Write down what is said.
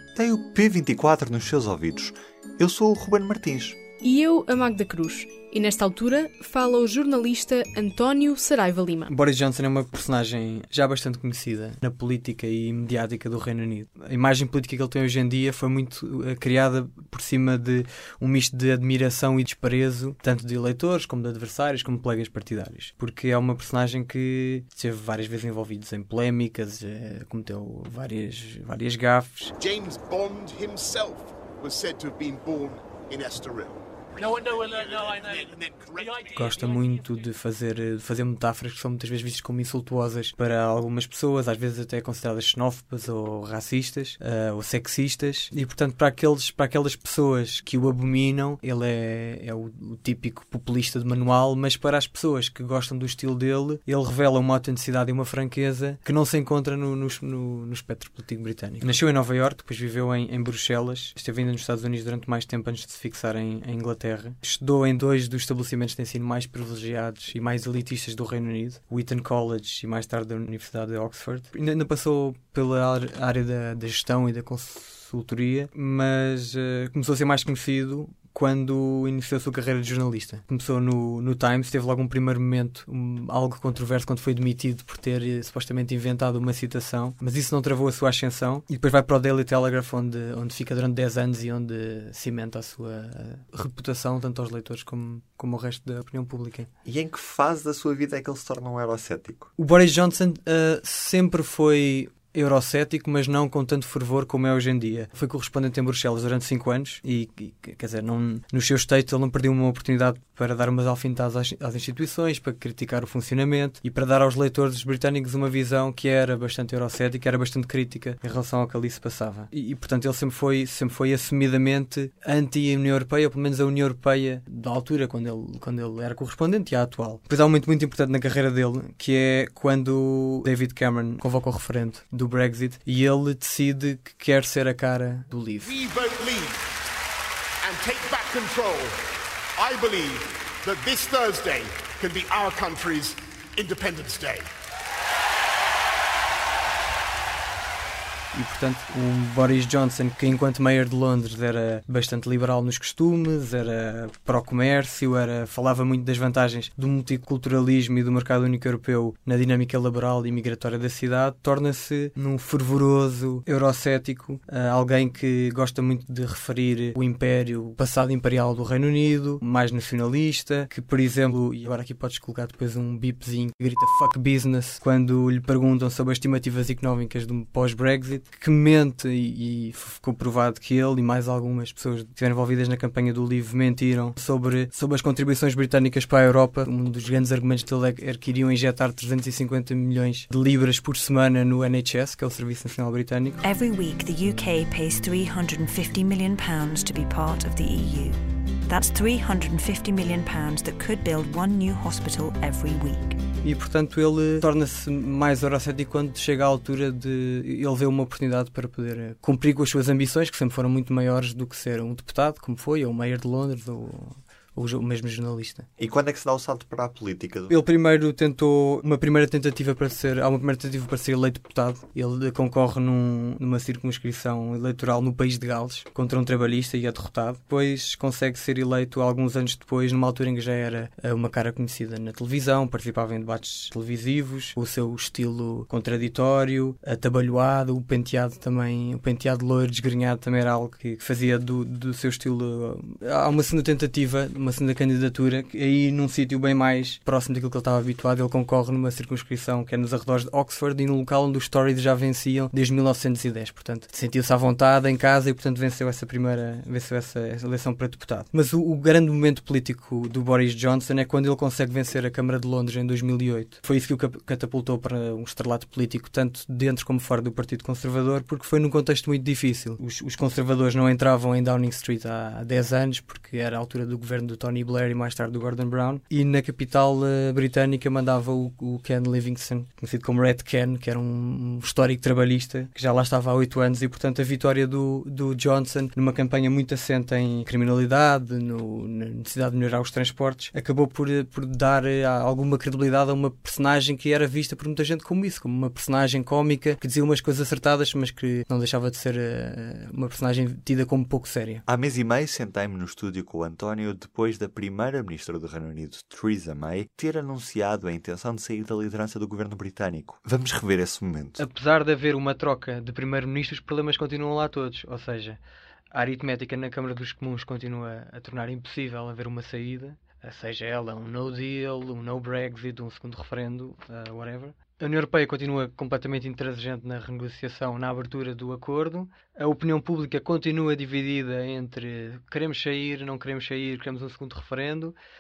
Tem o P24 nos seus ouvidos. Eu sou o Ruben Martins. E eu, a Magda Cruz. E nesta altura fala o jornalista António Saraiva Lima. Boris Johnson é uma personagem já bastante conhecida na política e mediática do Reino Unido. A imagem política que ele tem hoje em dia foi muito eh, criada por cima de um misto de admiração e desprezo, tanto de eleitores como de adversários, como de colegas partidários. Porque é uma personagem que esteve várias vezes envolvido em polémicas, eh, cometeu várias, várias gafes. James Bond himself was said to have been born in Estoril. Gosta muito de fazer, de fazer metáforas que são muitas vezes vistas como insultuosas para algumas pessoas, às vezes até consideradas xenófobas ou racistas eh, ou sexistas. E portanto, para, aqueles, para aquelas pessoas que o abominam, ele é, é o, o típico populista de manual, mas para as pessoas que gostam do estilo dele, ele revela uma autenticidade e uma franqueza que não se encontra no, no, no, no espectro político britânico. Nasceu em Nova Iorque, depois viveu em, em Bruxelas, esteve ainda nos Estados Unidos durante mais tempo antes de se fixar em, em Inglaterra. Estudou em dois dos estabelecimentos de ensino mais privilegiados e mais elitistas do Reino Unido, o Eton College e mais tarde a Universidade de Oxford. Ainda, ainda passou pela área da, da gestão e da consultoria, mas eh, começou a ser mais conhecido quando iniciou a sua carreira de jornalista. Começou no, no Times, teve logo um primeiro momento um, algo controverso quando foi demitido por ter eh, supostamente inventado uma citação, mas isso não travou a sua ascensão e depois vai para o Daily Telegraph onde, onde fica durante 10 anos e onde cimenta a sua eh, reputação tanto aos leitores como, como ao resto da opinião pública. E em que fase da sua vida é que ele se torna um eurocético? O Boris Johnson eh, sempre foi eurocético, mas não com tanto fervor como é hoje em dia. Foi correspondente em Bruxelas durante 5 anos e, e, quer dizer, não, nos seus states ele não perdeu uma oportunidade para dar umas alfinetadas às, às instituições, para criticar o funcionamento e para dar aos leitores britânicos uma visão que era bastante eurocética, era bastante crítica em relação ao que ali se passava. E, e, portanto, ele sempre foi, sempre foi assumidamente anti-União Europeia, ou pelo menos a União Europeia da altura, quando ele, quando ele era correspondente, e a atual. Depois há um momento muito importante na carreira dele, que é quando David Cameron convoca o referendo do Brexit e ele decide que quer ser a cara do Leave. we vote leave and take back control, I believe that this Thursday can be our country's Independence Day. E, portanto, o Boris Johnson, que enquanto Mayor de Londres era bastante liberal nos costumes, era pró-comércio, era, falava muito das vantagens do multiculturalismo e do mercado único europeu na dinâmica laboral e migratória da cidade, torna-se num fervoroso eurocético, ah, alguém que gosta muito de referir o império, o passado imperial do Reino Unido, mais nacionalista, que, por exemplo, e agora aqui podes colocar depois um bipzinho que grita fuck business quando lhe perguntam sobre as estimativas económicas do pós-Brexit, que mente e, e ficou provado que ele e mais algumas pessoas que estiveram envolvidas na campanha do Livre mentiram sobre, sobre as contribuições britânicas para a Europa. Um dos grandes argumentos dele é era que iriam injetar 350 milhões de libras por semana no NHS, que é o Serviço Nacional Britânico. Every week, the UK pays £350 million pounds to be part of the EU. That's £350 million pounds that could build one new hospital every week. E portanto ele torna-se mais eurocético quando chega à altura de ele vê uma oportunidade para poder eh, cumprir com as suas ambições, que sempre foram muito maiores do que ser um deputado, como foi, ou o Mayor de Londres, ou o, mesmo jornalista. E quando é que se dá o salto para a política? Ele primeiro tentou uma primeira tentativa para ser, há uma primeira tentativa para ser eleito deputado. Ele concorre num, numa circunscrição eleitoral no país de Gales contra um trabalhista e é derrotado. Depois consegue ser eleito alguns anos depois, numa altura em que já era eh, uma cara conhecida na televisão, participava em debates televisivos, o seu estilo contraditório, atabalhoado, o penteado também, o penteado loiro desgrenhado também era algo que, que fazia do, do seu estilo. Há uma segunda tentativa, uma segunda candidatura, aí num sítio bem mais próximo daquilo que ele estava habituado, ele concorre numa circunscrição que é nos arredores de Oxford e no local onde os Tories já venciam desde 1910. Portanto, sentiu-se à vontade em casa e, portanto, venceu essa primeira, venceu essa eleição para deputado. Mas o, o, grande momento político do Boris Johnson é quando ele consegue vencer a Câmara de Londres em 2008. Foi isso que o catapultou para um estrelato político, tanto dentro como fora do Partido Conservador, porque foi num contexto muito difícil. Os, os conservadores não entravam em Downing Street há, há 10 anos, porque era a altura do governo do Tony Blair e mais tarde do Gordon Brown, e na capital uh, britânica mandava o, o, Ken Livingstone, conhecido como Red Ken, que era um, histórico trabalhista que já lá estava há 8 anos, e portanto a vitória do, do Johnson, numa campanha muito assente em criminalidade, no, na necessidade de melhorar os transportes, acabou por, eh, por dar uh, alguma credibilidade a uma personagem que era vista por muita gente como isso, como uma personagem cómica que dizia umas coisas acertadas, mas que não deixava de ser uh, uma personagem tida como pouco séria. Há mês e meio sentei-me no estúdio com o António depois da primeira-ministra do Reino Unido, Theresa May, ter anunciado a intenção de sair da liderança do governo britânico. Vamos rever esse momento. Apesar de haver uma troca de primeiro-ministro, os problemas continuam lá todos. Ou seja, a aritmética na Câmara dos Comuns continua a tornar impossível haver uma saída, seja ela um no deal, um no Brexit, um segundo referendo, uh, whatever. A União Europeia continua completamente intransigente na renegociação, na abertura do acordo. A opinião pública continua dividida entre queremos sair, não queremos sair, queremos um segundo referendo.